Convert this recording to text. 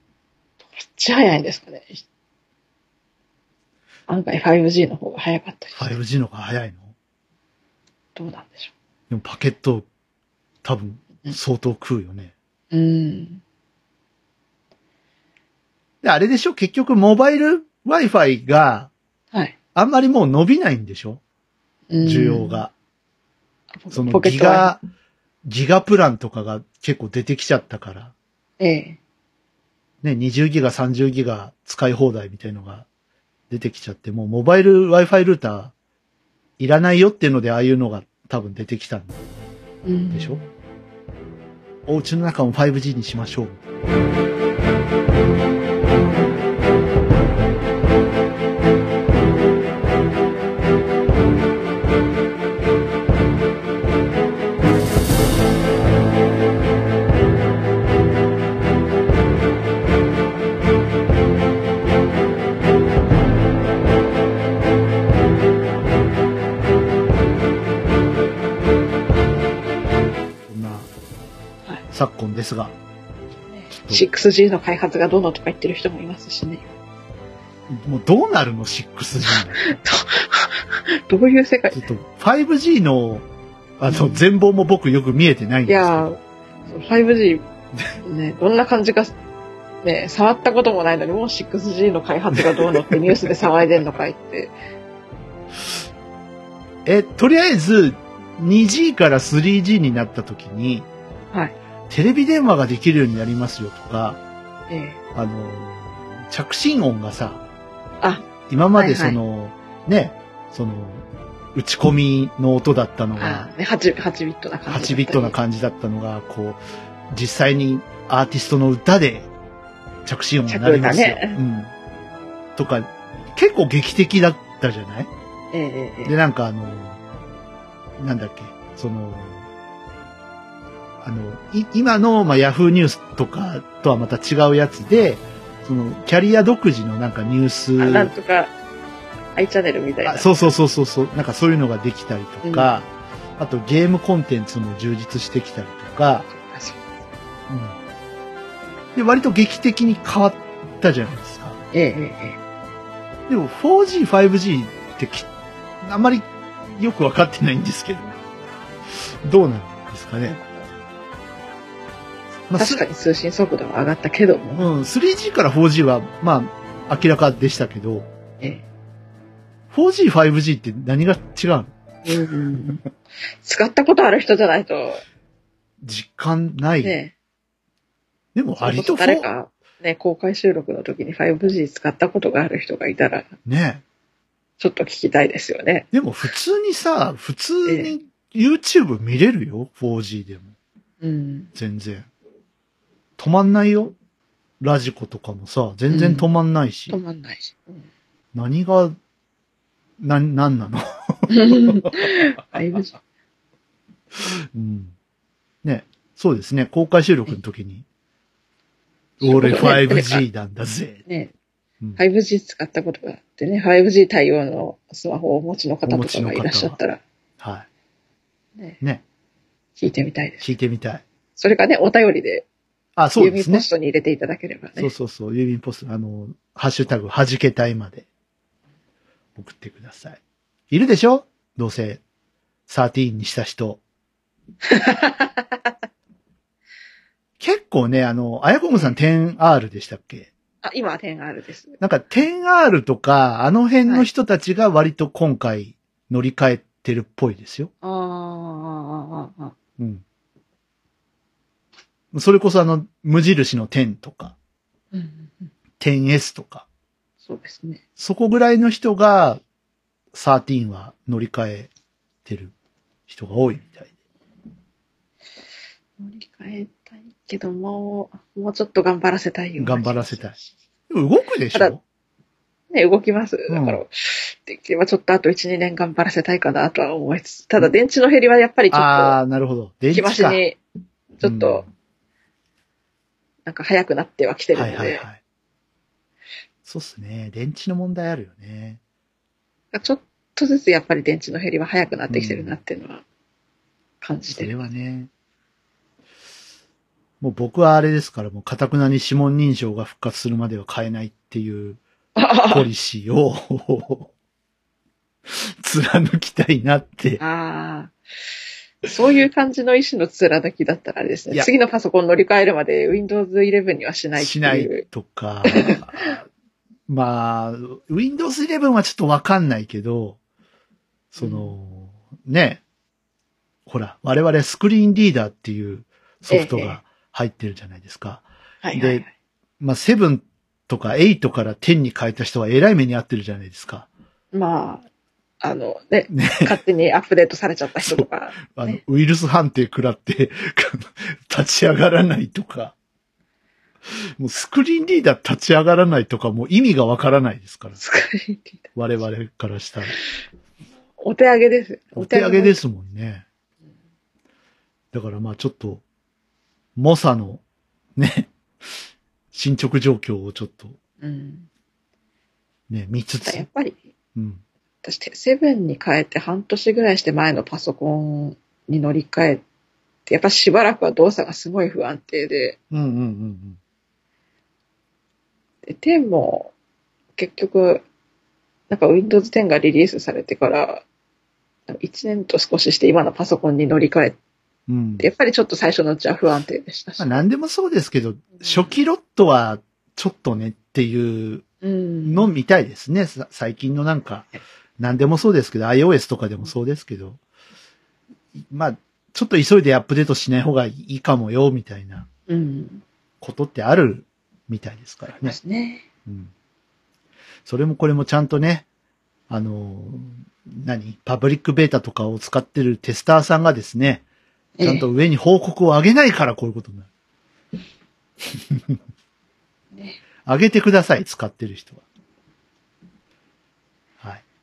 どっち早いんですかね。案外 5G の方が早かったり、 5G の方が早いのどうなんでしょでもパケット、多分、相当食うよね。う。うん。で、あれでしょ結局、モバイル Wi-Fi がはい。あんまりもう伸びないんでしょうん需要。が。そのポケギットは、ガ、ギガプランとかが結構出てきちゃったから、ええ。ね、20ギガ、30ギガ使い放題みたいのが出てきちゃって、もうモバイル Wi-Fi ルーターいらないよっていうので、ああいうのが多分出てきたんうんでしょ、お家の中も 5G にしましょう。こんな、昨今ですが、ちょっ 6G の開発がどうのとか言ってる人もいますしね。と、もうどうなるの 6G の。どういう世界ちょっと 5G の、あの、全貌も僕よく見えてないんいですけやーど。、 5G ね、どんな感じか、ね、触ったこともないのに、もう 6G の開発がどう のってニュースで騒いでんのかいって。え、とりあえず、2G から 3G になった時に、はいテレビ電話ができるようになりますよとか、ええあの、着信音がさ、あ今まではいはそいの、ね、その、打ち込みの音だったのあが、ね、8, 8ビットな感じ。 8ビットな感じだったのが、こう、実際にアーティストの歌で着信音になりますよ。着歌ねうん。とか、結構劇的だったじゃないじ。えええええで、なんかあの、なんだっけ、その、あの、い今の、まあ、ヤフーニュースとかとはまた違うやつで、その、キャリア独自のなんかニューえあなんス、とか、アイチャンネルみたいな。あそうそうそうそうそう、なんかそういうのができたりとか、あとゲームコンテンツも充実してきたりとか、うん、で、割と劇的に変わったじゃないですか。えええでも 4G、5G ってきあんまりよくわかってないんですけど、どうなんですかえええね。えまあ、す確かに通信速度は上がったけども。うん、3G から 4G は、まあ、明らかでしたけど、え 4G、5G って何が違うのえうん使ったことある人じゃないと、実感ない。ねでも、え、割と誰 4… か、ね、公開収録の時に 5G 使ったことがある人がいたら、ね。ちょっと聞きたいですよね。でも、普通にさ、普通に YouTube 見れるよ、4G でも。うん。全然。止まんないよ。ラジコとかもさ、全然止まんないし。止まんないし。何が、な、なんなの 5G うん。ね、そうですね。公開収録の時に、俺そうね 5G なんだぜ。 ねうん、 5G 使ったことがあってね、5G 対応のスマホをお持ちの方とかがいらっしゃったら、はねい。ね、聞いてみたいです。聞いてみたい。それかね、お便りで、あ、そうで郵便すポね。ストに入れていただければそうね。そうそう。郵便ポスト、あの、ハッシュタグ、はじけたいまで、送ってください。いるでしょどうせ、13にした人。結構ね、あの、あやこむさん 10R でしたっけあ、今、点あるです。なんか 10R とか、あの辺の人たちが割と今回乗り換えてるっぽいですよ。あーあー、あーあー、うん。それこそあの、無印の10とか、うんうんうん 10S とか、そうですね。そこぐらいの人が13は乗り換えてる人が多いみたいで。乗り換えたいけども、もうちょっと頑張らせたいような気が頑張らせたい。でも動くでしたょだね、動きます。んだから、できればちょっとあと1、2年頑張らせたいかなとは思いつつ、ただ電池の減りはやっぱりちょあっあ、なるほど。と、電日池増か。しに、ちょっとうん、なんか早くなってはきてるはいので、はいはい。そうっすね。電池の問題あるよね。ちょっとずつやっぱり電池の減りは早くなってきてるなっていうのは感じそてれる。はね。もう僕はあれですから、もうかたくなに指紋認証が復活するまでは変えないって いうポリシーを 貫きたいなって。ああ。そういう感じの意思の貫きだったらあれですいね。や次のパソコン乗り換えるまで Windows 11にはしないってしいう。ないとか、 まあ、Windows 11はちょっとわかんないけど、その、ね、ほら、我々スクリーンリーダーっていうソフトが入ってるじゃないですか。はいはいはいでまあ、7とか8から10に変えた人は偉い目に遭ってるじゃないですか。まあ、あのね、ね勝手にアップデートされちゃった人と か、あのね、ウイルス判定食らって、 立ち上がらないとか。もうスクリーンリーダー立ち上がらないとかもう意味がわからないですから。スクリーンリーダー我々からしたら。お手上げです。。お手上げですすもんね。だからまあちょっと、モサの、ね、進捗状況をちょっと、うん。ね、見つただやつっ。ぱり、うん。私、セブンに変えて半年ぐらいして前のパソコンに乗り換えて、やっぱしばらくは動作がすごい不安定で、うんうんうんうん。で、10も結局、なんか Windows 10がリリースされてから、1年と少しして今のパソコンに乗り換えうん。やっぱりちょっと最初のうちは不安定でしたしまあ、。何でもそうですけど、初期ロットはちょっとねっていううん。のみたいですね。さ最近のなんか、何でもそうですけど、iOS とかでもそうですけど、まあ、ちょっと急いでアップデートしない方がいいかもよ、みたいなうん。ことってあるみたいですからでね。すね。うん。それもこれもちゃんとね、あの、何パブリックベータとかを使ってるテスターさんがですね、ちゃんと上に報告を上げないからこういうことになる。ね上げてください、使ってる人は。はい。